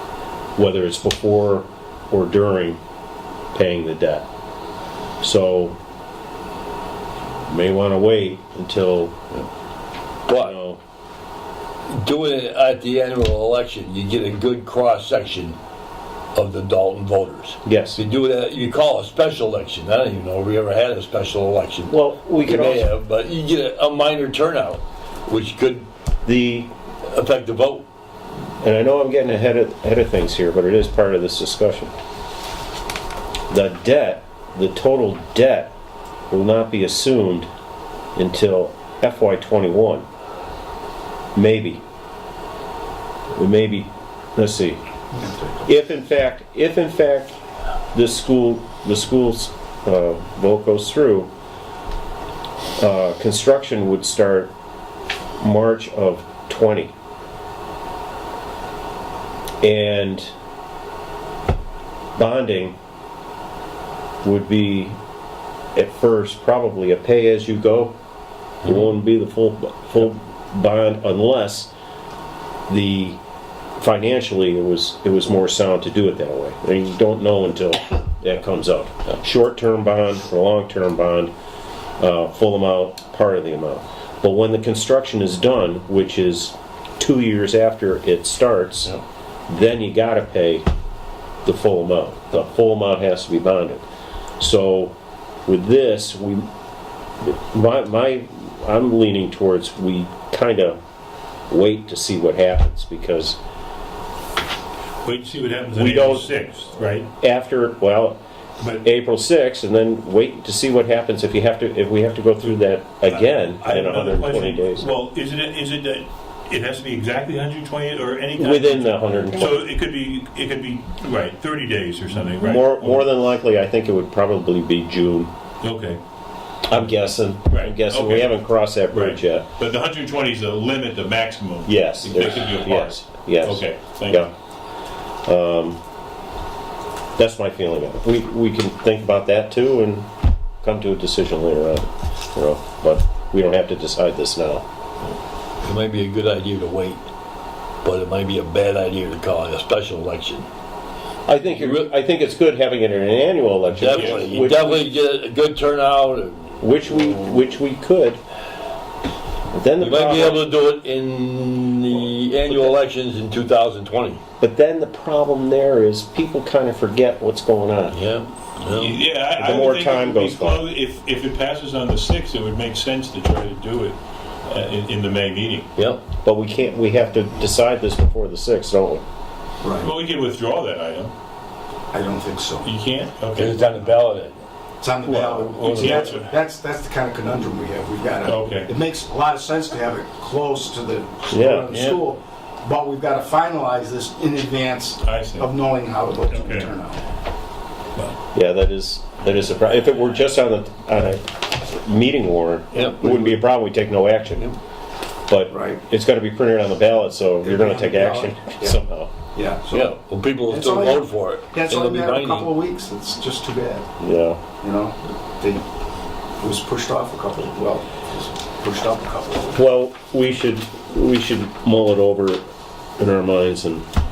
whether it's before or during paying the debt. So, may want to wait until, you But know, doing it at the annual election, you get a good cross-section of the Dalton voters. yes. You do that, you call a special election, I don't even know if we ever had a special election. Well, we You could may also, have, but you get a- a minor turnout, which could the, affect the vote. and I know I'm getting ahead of, ahead of things here, but it is part of this discussion. The debt, the total debt will not be assumed until FY twenty-one. Maybe. Maybe, let's see. If in fact, if in fact, this school, the school's, uh, vote goes through, uh, construction would start March of twenty. And bonding would be at first probably a pay-as-you-go. It won't be the full, full bond unless the, financially, it was, it was more sound to do it that way. And you don't know until that comes up. Short-term bond or long-term bond, uh, full amount, part of the amount. But when the construction is done, which is two years after it starts, then you gotta pay the full amount. The full amount has to be bonded. So with this, we, my, my, I'm leaning towards we kinda wait to see what happens because Wait and see what happens on We April don't- 6th, right? after, well, But April sixth, and then wait to see what happens if you have to, if we have to go through that again I have in another hundred and twenty question. days. Well, is it, is it that, it has to be exactly 120 or any? kind- Within the hundred and twenty, So it could be, it could be, right, 30 days or something, right? more, more than likely, I think it would probably be June. Okay, I'm guessing, I'm Right, guessing, we okay. haven't crossed that right. bridge yet. But the 120 is the limit, the maximum? Yes. They there's- could be apart? Yes, yes. Okay, thank Yeah. you. Um, That's my feeling of it. We, we can think about that too and come to a decision later on, you know, but we don't have to decide this now. It might be a good idea to wait, but it might be a bad idea to call it a special election. I think, you're- I think it's good having it in an annual election. Definitely, you which- definitely get a good turnout, and Which we, which we could. But Then the you might be problem, able to do it in the annual elections in 2020. but then the problem there is people kind of forget what's going on. Yeah, yeah. Yeah, I- I The would more think it time would be goes by. close- If, if it passes on the 6th, it would make sense to try to do it uh, in, in the May meeting. Yep. But we can't, we have to decide this before the sixth, don't we? Right, Well, we can withdraw that item. I don't think so. You can't? Okay. It's on the ballot. It's on the Well, ballot. well, See, that's, yeah. that's, that's the kind of conundrum we have, we've got Okay. to, it makes a lot of sense to have it close to the Yeah. school- school, but we've got to finalize this in advance I see. of knowing how it looks Okay. going to turn out. Yeah, that is, that is a problem. If it were just on a, on a meeting warrant, Yeah. it wouldn't be a problem, we'd take no action. But Right. it's gotta be printed on the ballot, so you're gonna take action Yeah. somehow. Yeah, so, Yeah, well, people will It's still only- vote for it. that's It'll only be been a binding. couple of weeks, it's just too bad, Yeah. you know? They, it was pushed off a couple, well, it was pushed up a couple of weeks. Well, we should, we should mull it over in our minds and